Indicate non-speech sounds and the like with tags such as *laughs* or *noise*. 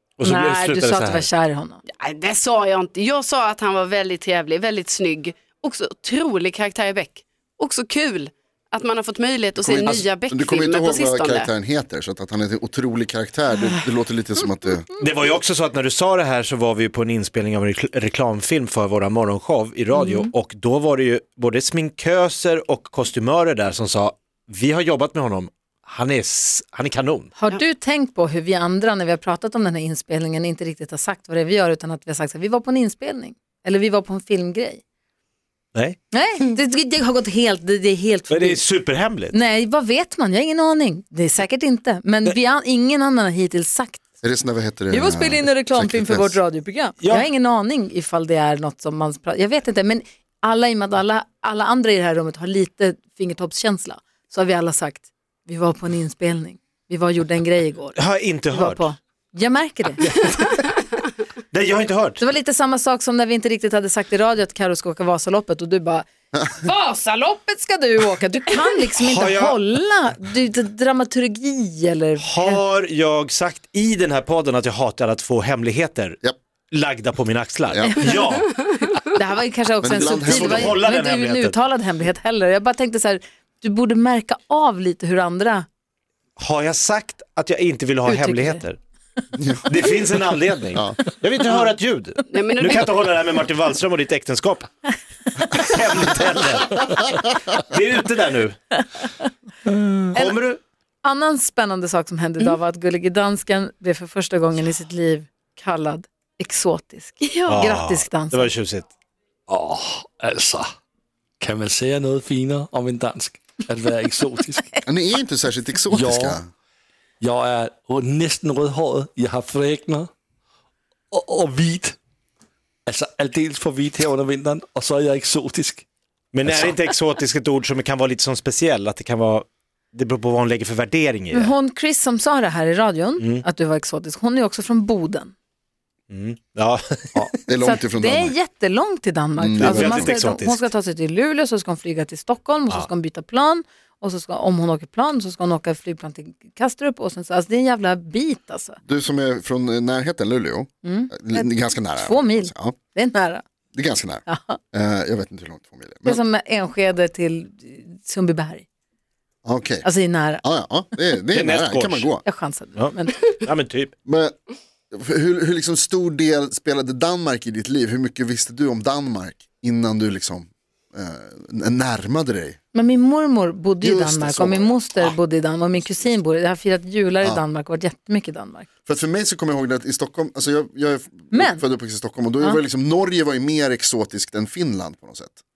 Och så Nej, du slutar det sa så att du var här. kär i honom. Nej, det sa jag inte. Jag sa att han var väldigt trevlig, väldigt snygg. Också otrolig karaktär i Beck. Också kul att man har fått möjlighet att se Kommer- nya Alltså, du kommer inte Beck-filmer ihåg på vad sistone. karaktären heter, så att, att han är en otrolig karaktär, det, det låter lite som att det... Det var ju också så att när du sa det här så var vi ju på en inspelning av en rekl- reklamfilm för våra morgonshow i radio och då var det ju både sminköser och kostymörer där som sa vi har jobbat med honom, han är, s- han är kanon. Har du tänkt på hur vi andra när vi har pratat om den här inspelningen inte riktigt har sagt vad det är vi gör utan att vi har sagt att vi var på en inspelning eller vi var på en filmgrej? Nej, Nej, det, det det har gått helt, det, det är helt Men det är förbi. superhemligt. Nej, vad vet man? Jag har ingen aning. Det är säkert inte, men vi har, ingen annan har hittills sagt. Är det sådana, vad heter det? Vi var spela in en reklamfilm för vårt Sekretess. radioprogram. Ja. Jag har ingen aning ifall det är något som man pratar, jag vet inte, men alla, i och med att alla, alla andra i det här rummet har lite fingertoppskänsla så har vi alla sagt, vi var på en inspelning, vi var och gjorde en grej igår. Jag har inte Vi var hört. på. Jag märker *laughs* det. Nej, jag har inte hört. Det var lite samma sak som när vi inte riktigt hade sagt i radio att Karo ska åka Vasaloppet och du *laughs* bara Vasaloppet ska du åka, du kan liksom inte Har jag- hålla du, d- dramaturgi eller... Har jag sagt i den här podden att jag hatar att få hemligheter Japp. lagda på mina axlar? Ja. *laughs* ja. Det här var ju kanske också Men en ibland subtil, får det du var hålla det var den inte en hemligheten. uttalad hemlighet heller. Jag bara tänkte så här, du borde märka av lite hur andra... Har jag sagt att jag inte vill ha Uttryck hemligheter? Det finns en anledning. Jag vill inte höra ett ljud. Nej, men Nu kan jag inte hålla det här med Martin Wallström och ditt äktenskap. Hemligt heller. Det är ute där nu. Kommer du? Annan spännande sak som hände Mm. idag var att Gullige Dansken blev för första gången i sitt liv kallad exotisk. Ja. Grattis Det dansken. var ju tjusigt. Alltså, kan man säga något finare om en dansk? Att *laughs* vara exotisk. Ni är inte särskilt exotiska. Ja. Jag är nästan rödhårig, jag har fräknar och, och vit. Alltså alldeles för vit här under vintern och så är jag exotisk. Men är inte exotiskt ett ord som kan vara lite som speciell? Att det kan vara, det beror på vad hon lägger för värdering i Men det. Hon, Chris som sa det här i radion, Mm. att du var exotisk, hon är också från Boden. Ja. *laughs* Det är Så långt att ifrån det Danmark. är jättelångt till Danmark. Mm, det är Alltså, man väldigt ska, exotiskt. hon ska ta sig till Luleå, så ska hon flyga till Stockholm, och så ska hon byta plan. Och så ska, om hon åker plan så ska hon åka flygplan till Kastrup. Och sen, så, alltså, det är en jävla bit alltså. Du som är från eh, närheten, Luleå, L- ganska nära. Mm. Två mil. Ja, Det är nära. det är ganska nära. Eh, jag vet inte hur långt två mil är. Det är Men, som Enskede till Sundbyberg. Okej, Alltså det är nära. ja, ja, det är, det Det är är nära, nästgårds. kan man gå. Jag chansade. Ja. Men, ja, men typ. Men hur, hur liksom stor del spelade Danmark i ditt liv? Hur mycket visste du om Danmark innan du liksom eh, n- närmade dig? men min mormor bodde i Just det, Danmark så och min var det. Ah. moster bodde i Danmark och min kusin bodde Jag har firat jular i Danmark och varit jättemycket i Danmark. För att för mig så kommer jag ihåg det att i Stockholm, alltså jag, jag är Men- född och uppvuxen i Stockholm och då var det liksom, Norge var ju mer exotiskt än Finland på något sätt.